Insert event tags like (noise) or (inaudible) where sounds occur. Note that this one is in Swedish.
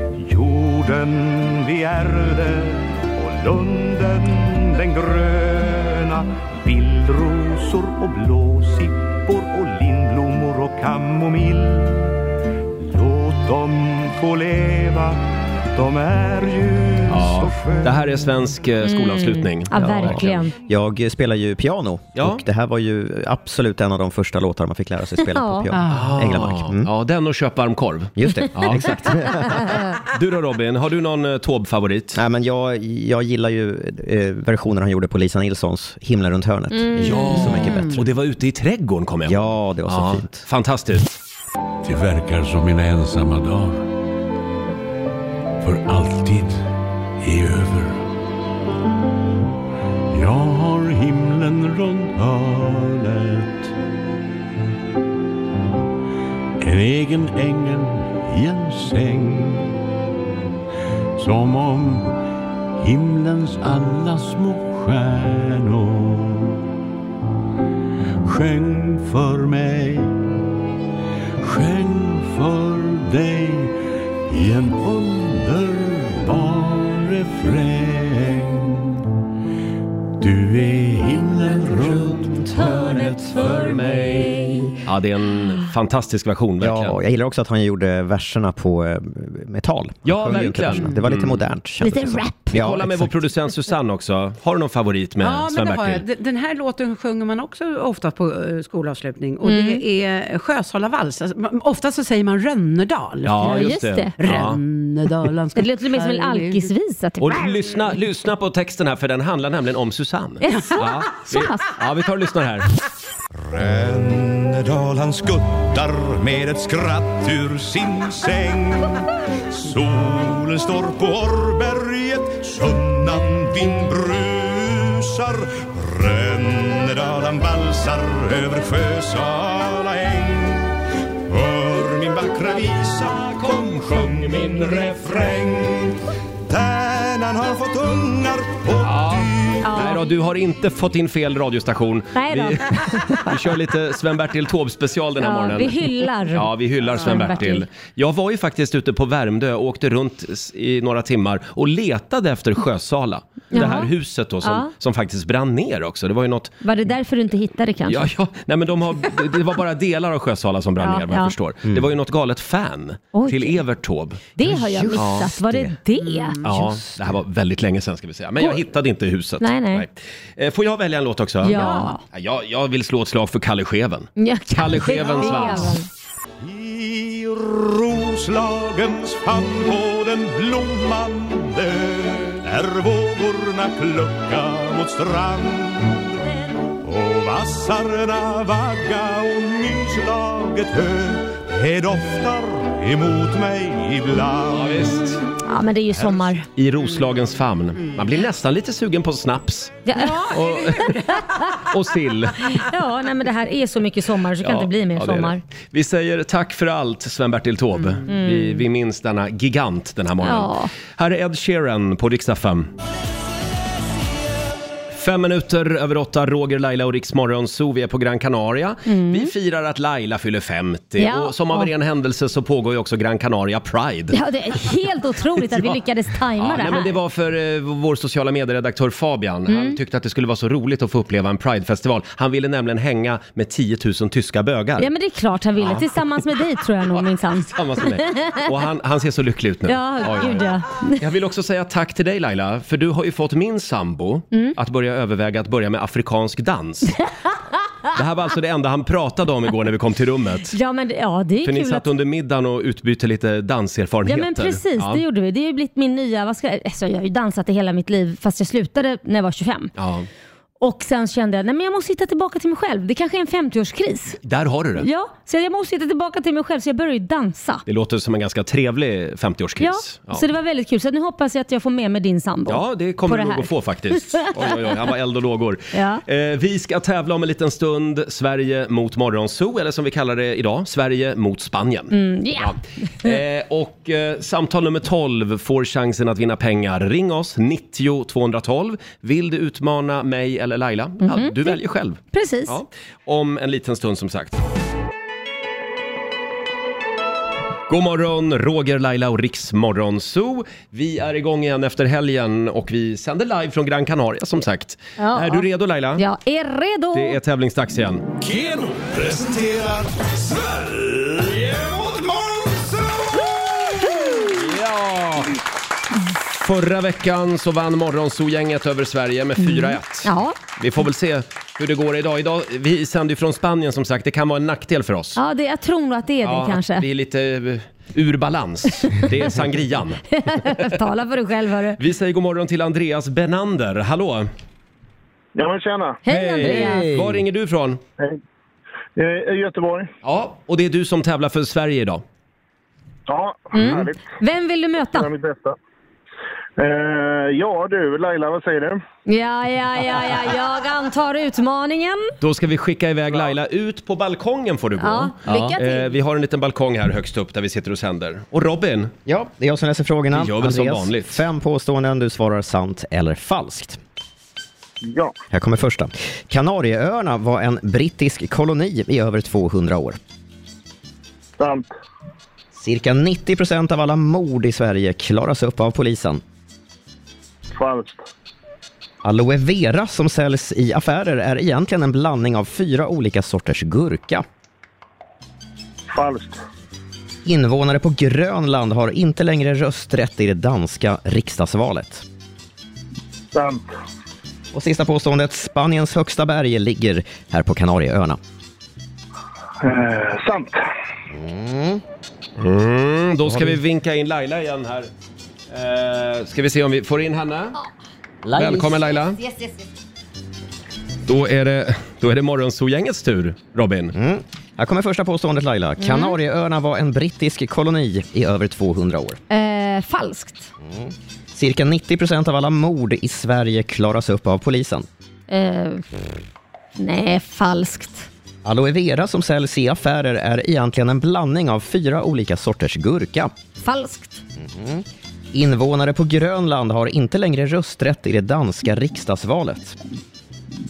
Jorden vi ärvde och lunden den gröna. Vildrosor och blåsippor och lindblommor och kamomill. Låt dem få leva, de är ljus och sköna. Det här är svensk Mm. eh, skolavslutning. Ja, verkligen. Jag eh, spelar ju piano och det här var ju absolut en av de första låtar man fick lära sig spela Ja. på piano. Ah. Änglamark. Mm. Ja, den och köp varmkorv. Just det, (laughs) (laughs) Ja. (laughs) exakt. Du då Robin, har du någon eh, Taube-favorit? Nej, men jag, jag gillar ju eh, versionen han gjorde på Lisa Nilssons Himlen runt hörnet. Mm. Ja. Så mycket bättre. Och det var ute i trädgården kom jag Ja, det var Ja, så fint. Fantastiskt. Det verkar som mina ensamma dagar. För alltid är över. Jag har himlen runt hörnet. En egen ängel i en säng. Som om himlens alla små stjärnor sjöng för mig sjöng för dig i en underbar refräng. Du är himlen runt hörnet för mig. Ja, det är en fantastisk version verkligen. Ja, jag gillar också att han gjorde verserna på eh, metall. Ja, Han sjöng ju inte verkligen. verserna. Det var lite Mm. modernt. kändes Lite det som. rap. Vi Ja, kollar med vår exakt. producent Susanne också. Har du någon favorit med ja, men det har jag. Sven-Bertil? D- Den här låten sjunger man också ofta på eh, skolavslutning och Mm. det är Sjösalavals. Alltså, man- ofta så säger man Rönnedal. Ja, Ja, just just det. det. Ja. Rönnedalan ska Det låter mer som en alkisvisa. Typ. Och lyssna, lyssna på texten här för den handlar nämligen om Susanne. Jaså? vi, Så pass? ja, vi tar och lyssnar här. Rönnedal han skuttar med ett skratt ur sin säng Solen står på Orrberget, sunnan vind brusar Rönnedal han valsar över Sjösala äng Hör min vackra visa, kom sjung min refräng Tärnan har fått ungar och Nej då, du har inte fått in fel radiostation. Nej då. vi, vi kör (laughs) lite Sven-Bertil Taube-special den här Ja, morgonen. vi hyllar. Ja, vi hyllar Sven-Bertil. Sven-Bertil. Jag var ju faktiskt ute på Värmdö och åkte runt s- i några timmar och letade efter Sjösala. Det här Jaha. huset då som, Ja. som faktiskt brann ner också. Det var ju något Var det därför du inte hittade kanske? Ja, ja. Nej, men de har, det var bara delar av Sjösala som brann Ja, ner vad jag ja. förstår. Det var ju något galet fan Oj. till Evert Taube. Det har Ja, jag missat. Var det det? Ja, det här var väldigt länge sedan ska vi säga. Men jag Oj. hittade inte huset. Nej, nej. Eh, Får jag välja en låt också? Ja. Jag, jag vill slå ett slag för Kalle Scheven. Ja, Kalle Schevens svans. I Roslagens famn på den blommande är vågorna klocka mot strand och vassarna vagga och nyslaget hö det doftar emot mig ibland. Ja, men det är ju sommar. I Roslagens famn. Man blir nästan lite sugen på snaps. Ja, (laughs) Och, och sill. ja nej, men (laughs) det här är så mycket sommar så det kan Ja, inte bli mer ja, det är det. sommar. Vi säger tack för allt, Sven-Bertil Taube. Mm. Vi, vi minns denna gigant den här morgonen. Ja. Här är Ed Sheeran på Rix FM. Fem minuter över åtta, Roger, Laila och Rix Morgonzoo. Vi är på Gran Canaria. Vi firar att Laila fyller 50 Mm. Ja. och som av en ren händelse så pågår ju också Gran Canaria Pride. Ja, det är helt otroligt att (laughs) vi Ja. lyckades tajma Ja, det nej, men här. det var för eh, vår sociala medieredaktör Fabian. Han Mm. tyckte att det skulle vara så roligt att få uppleva en Pride-festival. Han ville nämligen hänga med 10 000 tyska bögar. Ja men det är klart han ville. Ja. Tillsammans med dig tror (laughs) jag nog minsann. Tillsammans med mig. Och han, han ser så lycklig ut nu. Ja, gud ja. Jag vill också säga tack till dig Laila, för du har ju fått min sambo Mm. att börja överväga att börja med afrikansk (laughs) dans. Det här var alltså det enda han pratade om igår när vi kom till rummet. Ja men ja, det är För ni kul satt att... under middagen och utbytte lite Ja danserfarenheter. men precis, det gjorde vi. Det har ju blivit min nya, vad ska jag, alltså, jag har ju dansat i hela mitt liv fast jag slutade när jag var 25. Ja. Och sen kände jag, nej men jag måste hitta tillbaka till mig själv. Det kanske är en 50-årskris. Där har du det. Ja, så jag måste hitta tillbaka till mig själv så jag började ju dansa. Det låter som en ganska trevlig 50-årskris. Ja, så det var väldigt kul. Så nu hoppas jag att jag får med mig din sambo. Ja, det kommer på du det nog här. att få (laughs) faktiskt. Oj, oj, oj, han var eld och lågor. Ja. Eh, vi ska tävla om en liten stund. Sverige mot Morgonzoo, eller som vi kallar det idag, Sverige mot Spanien. Mm, yeah. Ja. Eh, och eh, samtal nummer 12 får chansen att vinna pengar. Ring oss, 90 212. Vill du utmana mig eller Laila? ja, Mhm. du väljer själv. Precis. Ja. Om en liten stund som sagt. God morgon, Roger, Laila och Riksmorgon Zoo. Vi är igång igen efter helgen och vi sänder live från Gran Canaria som sagt. Ja. Är du redo Laila? Jag är redo! Det är tävlingsdags igen. Keno presenterar Sverige mot Månsson! Ja! Förra veckan så vann Morgonzoo-gänget över Sverige med 4-1. Mm. Ja. Vi får väl se hur det går idag. idag. Vi sänder ju från Spanien som sagt, det kan vara en nackdel för oss. Ja, det, jag tror nog att det är Ja, det kanske. att Vi är lite eh, ur balans. Det är (laughs) sangrian. (laughs) Tala för dig själv hörru. Vi säger god morgon till Andreas Benander. Hallå! Ja men tjena! Hej, Andreas. Var ringer du ifrån? Hej! Eh, Göteborg. Ja, och det är du som tävlar för Sverige idag. Ja, härligt. Vem vill du Jag möta? gör mitt bästa. Eh, ja du, Laila, vad säger du? Ja, ja, ja, ja, jag antar utmaningen. Då ska vi skicka iväg Laila ut på balkongen får du gå. Ja, lycka till. Eh, Vi har en liten balkong här högst upp där vi sitter och sänder. Och Robin, Ja, det är jag som läser frågorna. Vi gör väl som Andreas, vanligt. Fem påståenden, du svarar sant eller falskt. Ja. Här kommer första. Kanarieöarna var en brittisk koloni i över 200 år. Sant. Cirka 90 procent av alla mord i Sverige klaras upp av polisen. Falskt. Aloe vera som säljs i affärer är egentligen en blandning av fyra olika sorters gurka. Falskt. Invånare på Grönland har inte längre rösträtt i det danska riksdagsvalet. Sant. Och sista påståendet, Spaniens högsta berg ligger här på Kanarieöarna. Eh, sant. Mm. Mm, då Vad ska har vi vi? vinka in Laila igen här. Eh, ska vi se om vi får in henne. Välkommen Laila. Yes, yes, yes. Då är det, då är det Morgonzoo-gängets tur, Robin. Mm. Här kommer första påståendet Laila. Kanarieöarna var en brittisk koloni i över 200 år. Eh, falskt. Mm. Cirka 90 procent av alla mord i Sverige klaras upp av polisen. Eh, nej, falskt. Aloe vera som säljs i affärer är egentligen en blandning av fyra olika sorters gurka. Falskt. Mm. Invånare på Grönland har inte längre rösträtt i det danska riksdagsvalet.